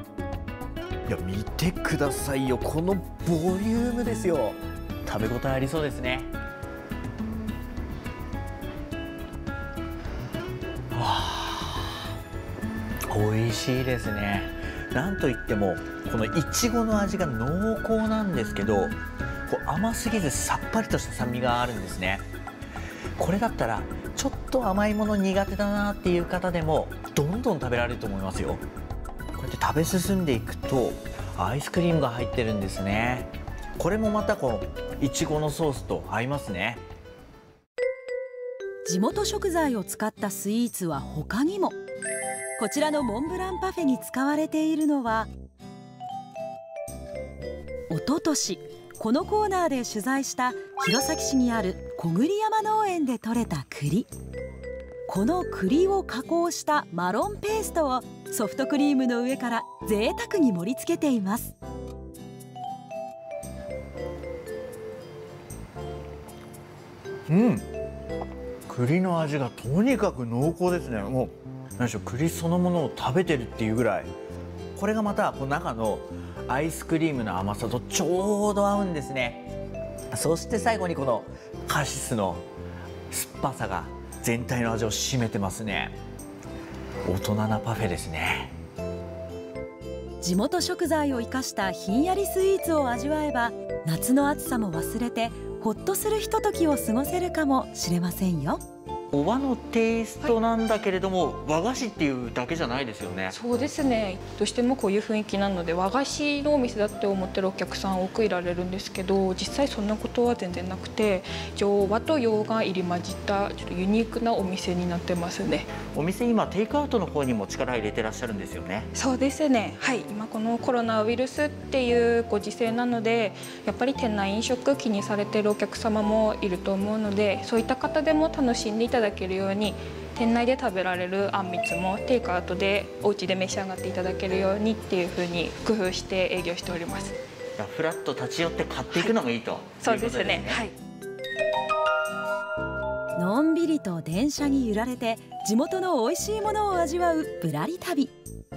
いや見てくださいよ。このボリュームですよ。食べ応えありそうですね。わあ美味しいですねなんといってもこのいちごの味が濃厚なんですけどこう甘すぎずさっぱりとした酸味があるんですね。これだったらちょっと甘いもの苦手だなっていう方でもどんどん食べられると思いますよ。こうやって食べ進んでいくとアイスクリームが入ってるんですね。これもまたこのいちごのソースと合いますね。地元食材を使ったスイーツは他にも。こちらのモンブランパフェに使われているのはおととしこのコーナーで取材した弘前市にある小栗山農園で採れた栗。この栗を加工したマロンペーストをソフトクリームの上から贅沢に盛り付けています。うん。栗の味がとにかく濃厚ですね。もう何でしょう栗そのものを食べてるっていうぐらい。これがまたこの中のアイスクリームの甘さとちょうど合うんですね。そして最後にこのカシスの酸っぱさが全体の味を占めてますね。大人なパフェですね。地元食材を生かしたひんやりスイーツを味わえば夏の暑さも忘れてほっとするひとときを過ごせるかもしれませんよ。和のテイストなんだけれども、和菓子っていうだけじゃないですよね。そうですね。どうしてもこういう雰囲気なので和菓子のお店だって思ってるお客さん多くいられるんですけど実際そんなことは全然なくて一応和と洋が入り混じったちょっとユニークなお店になってますね。お店今テイクアウトの方にも力入れてらっしゃるんですよね。そうですね。はい。今このコロナウイルスっていうご時世なのでやっぱり店内飲食気にされてるお客様もいると思うのでそういった方でも楽しんでいただけるように店内で食べられるあんみつもテイクアウトでお家で召し上がっていただけるようにっていうふうに工夫して営業しております。フラッと立ち寄って買っていくのもい。いと、はい、そうですね。はい。のんびりと電車に揺られて地元の美味しいものを味わうぶらり旅。